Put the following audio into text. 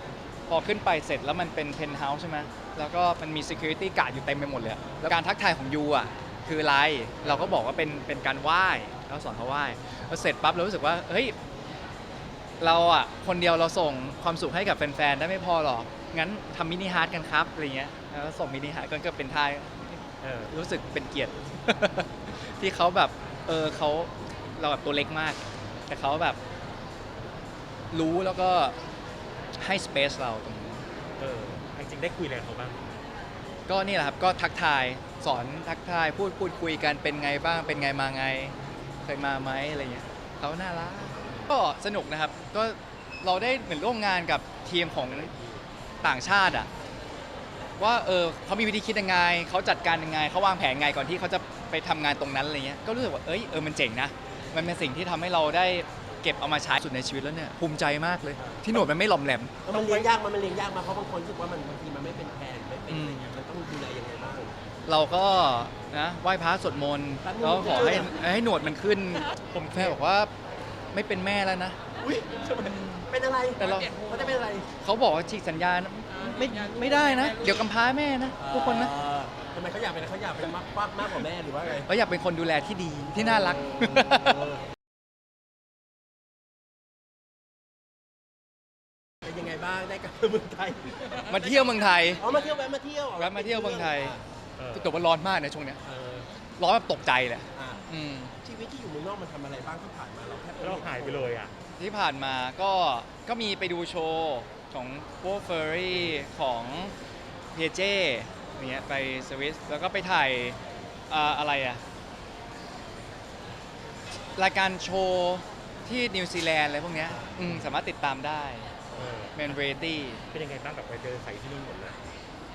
พอขึ้นไปเสร็จแล้วมันเป็นเพนท์เฮาส์ใช่ไหมแล้วก็มันมี security guard อยู่เต็มไปหมดเลยอะแล้วการทักทายของยูอะคืออะไร เราก็บอกว่าเป็นเป็นการไหว้เราสอนเขาไหว้พอเสร็จปั๊บเรารู้สึกว่าเฮ้ยเราอะคนเดียวเราส่งความสุขให้กับแฟนๆได้ไม่พอหรอกงั้นทำมินิฮาร์ดกันครับอะไรเงี้ยแล้วส่งมินิฮาร์ดก็ก็เป็นทายเออรู้สึกเป็นเกียรติ ที่เขาแบบเออเขาเราแบบตัวเล็กมาก แต่เขาแบบ รู้แล้วก็ให้สเปซเราตรงนี้เออจริงๆได้คุยอะไรกับเขาบ้าง ก็นี่แหละครับก็ทักทายสอนทักทายพูดพูดคุยกันเป็นไงบ้างเป็นไงมาไง เคยมาไหมอะไรเงี้ยเขาน่ารักก็สนุกนะครับก็เราได้เหมือนร่วมงานกับทีมของต่างชาติอะว่าเออเขามีวิธีคิดยังไงเขาจัดการยังไงเขาวางแผนยังไงก่อนที่เขาจะไปทำงานตรงนั้นอะไรเงี้ยก็รู้สึกว่าเอ้ยเออมันเจ๋งนะมันเป็นสิ่งที่ทำให้เราได้ เก็บเอามาใช้สุดในชีวิตแล้วเนี่ยภูมิใจมากเลย ที่หนวดมันไม่หลอมแหลม แล้วมันเลี้ยงยากมันมันเลี้ยงยากมาเพราะบางคนรู้สึกว่ามันบางทีมันไม่เป็นแพนไม่เป็นอืมอะไรเงี้ยมันต้องดูแลยังไงบ้าง เราก็นะไหว้พระสวดมนต์แป๊บนึง แล้วขอให้เดี๋ยวให้หนวดมันขึ้น ผมแค่บอกว่าไม่เป็นแม่แล้วนะ อุ้ยเป็นอะไรแต่เราเขาจะเป็นอะไรเขาบอกว่าฉีกสัญญานะไม่ไม่ได้นะ เดี๋ยวกำพร้าแม่นะทุกคนนะเออทำไมเขาอยากเป็นเขาอยากเป็นมากมากมากกว่าแม่หรือว่าไง เขาอยากเป็นคนดูแลที่ดีที่น่ารัก เมืองไทยมาเที่ยวเมืองไทยอ๋อมาเที่ยวแวะมาเที่ยวแวะมาเที่ยวเมืองไทยเออแต่ว่าร้อนมากนะช่วงเนี้ยเออร้อนแบบตกใจเลยอะอืมชีวิตที่อยู่เมืองนอกมันทำอะไรบ้างที่ผ่านมาเราแทบม่เราหายไปเลยอะ ที่ผ่านมาก็ก็มีไปดูโชว์ของพวกเฟอร์รี่ของเพเจเนี้ยไปสวิสแล้วก็ไปถ่ายอ่าอะไรอะรายการโชว์ที่นิวซีแลนด์อะไรพวกเนี้ยอืมสามารถติดตามได้ เออเป็นเรตี้เป็นยังไงบ้างกับไปเจอใส่ที่นู่นหมดเลย